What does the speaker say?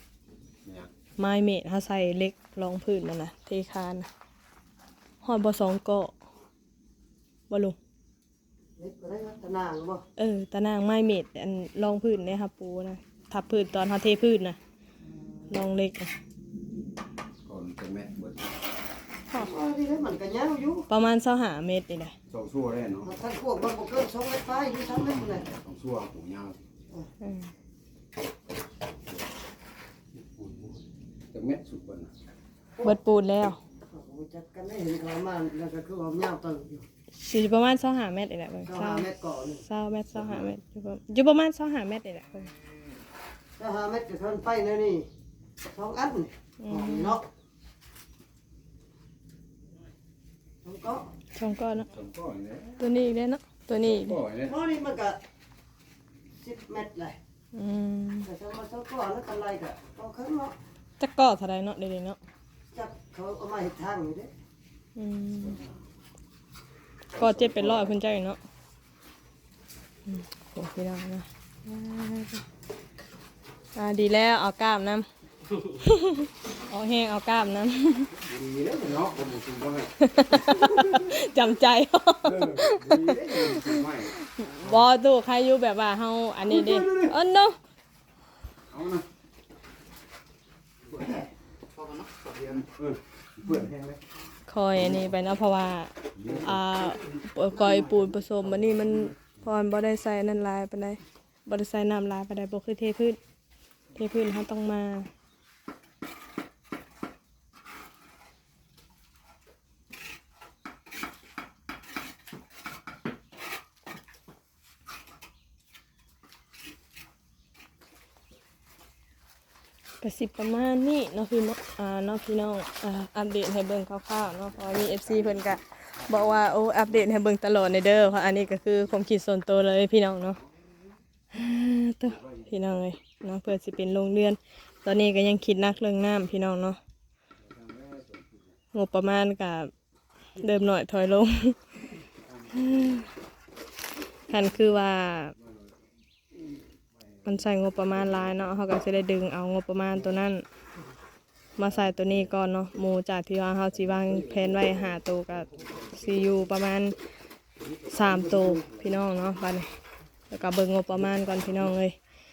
เนี่ยไม้เมดถ้าใส่เล็กรองพื้นนั่นนะเทคานนะหอดบสองเกาะบ่ลุงเล็กก็ได้ตะนางบ่เออตะนางไม้เมดอันรองพื้นเนี่ยครับปูนะทับพื้นตอนเขาเทพื้นนะรองเล็กนะก่อนเป็นแม่ เบิดอ๋อที่ได้มันก็ยาวอยู่ประมาณเสาหาเมตรนี่แหละสองชั่วได้เนาะท่านพวกมันบ่เกิน2เมตรไปอยู่ทั้งนั้นเลยสองชั่วหูยาวเออแต่เม็ดสุดกว่านะเบิดปูนแล้วเขาจัดกันได้เห็นเขามาแล้วก็คือว่ายาวตึงอยู่สิประมาณเสาหาเมตรนี่แหละเบิ่งก็เสา5เมตรก่อนนี่เสาเมตรเสาหาเมตรอยู่ประอยู่ประมาณเสาหาเมตรนี่แหละเบิ่งถ้า5เมตรก็เพิ่นไปแนวนี้สองอันนี่เนาะมัน ก็ช่องก้อนเนาะสองก้อนเนี่ยตัวนี้อีกแล้วเนาะตัวนี้อีกก้อนเนี่ยเพราะนี่มันก็สิบเมตรเลยอืมแต่ถ้ามาเท่าก่อนแล้วกันไรก็ต้องขึ้นเนาะจะก่อเท่าไรเนาะเดี๋ยวนี้เนาะจับเขาเอามาเห็ดทางอยู่เด้อืมก็เจ็บเป็นร้อยคุณเจ้าอยู่เนาะอืมโอ้พี่น้องนะอ่าดีแล้วเอากล้ามน้ำ เอาแห้งเอากล้ามน้ดีแล้วเนาะผมสูงว่าไงำจำใจเออดีแล้วผมสูงไม่บอตู้ใครอยู่แบบว่าเฮาอันนี้ดิเออเนาะเอานะเรียนเออเปื่อนแห้งเลยคอยอันนี้ไปเนาะเพราะว่าอ่าคอยปูนผสมมันนี่มันพรบ่ได้ใส่นั่นหลายปานใดบ่ได้ใส่น้ำหลายปานใดบ่คือเทพื้นเทพื้นเฮาต้องมา สิประมาณนี้เนาะพี่น้องอ่าเนาะพี่น้องอ่าอัปเดตให้เบิ่งคร่าวๆเนาะเพราะว่ามี FC เพิ่นก็บอกว่าโอ้อัปเดตให้เบิ่งตลอดในเด้อเพราะอันนี้ก็คือความคิดส่วนตัวเลยพี่น้องเนาะตัวพี่น้องเลยเนาะเพื่อสิเป็นโรงเรือน ตอนนี้ก็ยังคิดนักเรื่องน้ำพี่น้องเนาะงบประมาณกับเดิมหน่อยถอยลงคันคือว่า มันใส่งบประมาณหลายเนาะเขาก็จะได้ดึงเอางบประมาณตัวนั้น มาใส่ตัวนี้ก่อนเนาะหมูจากที่ว่าเขาสิวางแผนไว้หาตัวกับซียูประมาณสามตัวพี่น้องเนาะบัดนี้แล้วก็เบิ่งงบประมาณก่อนพี่น้องเลย